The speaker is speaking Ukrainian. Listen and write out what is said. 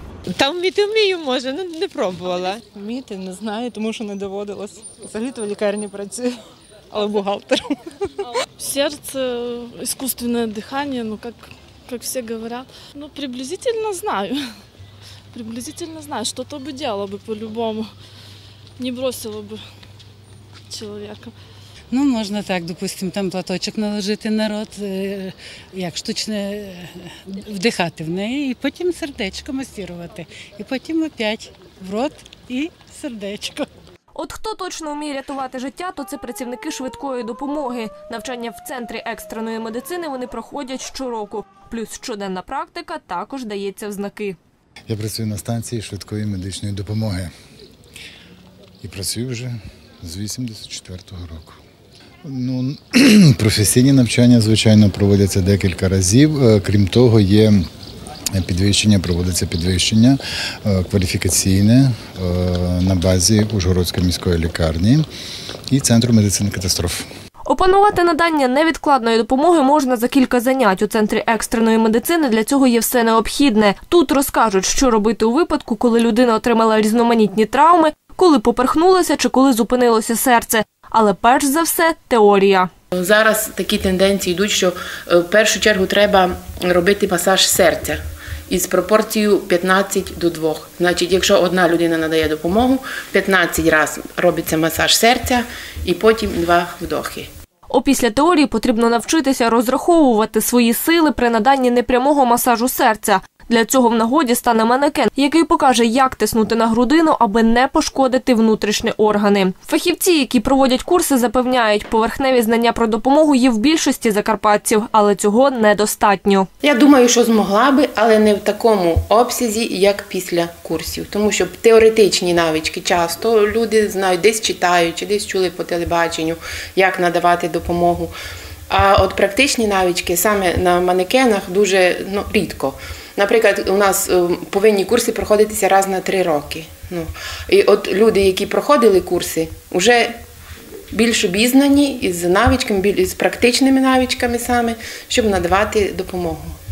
Там вміти вмію, може, ну не пробувала. Вміти не знаю, тому що не доводилось. Взагалі то в лікарні працюю, але бухгалтером. Серце, іскусственне дихання, ну як, як всі говорять. Ну, приблизительно знаю. Приблизительно знаю, що то би делала би по-любому. Не бросила бы человека. Ну, можна так, допустимо, там платочок наложити на рот, е, як штучне е, вдихати в неї, і потім сердечко масірувати. І потім опять в рот і сердечко. От хто точно вміє рятувати життя, то це працівники швидкої допомоги. Навчання в центрі екстреної медицини вони проходять щороку. Плюс щоденна практика також дається в знаки. Я працюю на станції швидкої медичної допомоги і працюю вже з 84-го року. Ну, професійні навчання, звичайно, проводяться декілька разів. Е, Крім того, є підвищення, проводиться підвищення е, кваліфікаційне е, на базі Ужгородської міської лікарні і Центру медицини катастроф. Опанувати надання невідкладної допомоги можна за кілька занять. У центрі екстреної медицини для цього є все необхідне. Тут розкажуть, що робити у випадку, коли людина отримала різноманітні травми, коли поперхнулася чи коли зупинилося серце. Але перш за все теорія. Зараз такі тенденції йдуть, що е, в першу чергу треба робити масаж серця із пропорцією 15 до 2. Значить, якщо одна людина надає допомогу, 15 разів робиться масаж серця і потім два вдохи. Опісля теорії потрібно навчитися розраховувати свої сили при наданні непрямого масажу серця. Для цього в нагоді стане манекен, який покаже, як тиснути на грудину, аби не пошкодити внутрішні органи. Фахівці, які проводять курси, запевняють, поверхневі знання про допомогу є в більшості закарпатців, але цього недостатньо. Я думаю, що змогла би, але не в такому обсязі, як після курсів. Тому що теоретичні навички часто люди знають, десь читають, чи десь чули по телебаченню, як надавати допомогу. А от практичні навички саме на манекенах дуже ну, рідко. Наприклад, у нас е, повинні курси проходитися раз на три роки. Ну, і от люди, які проходили курси, вже більш обізнані із навичками, з практичними навичками саме, щоб надавати допомогу.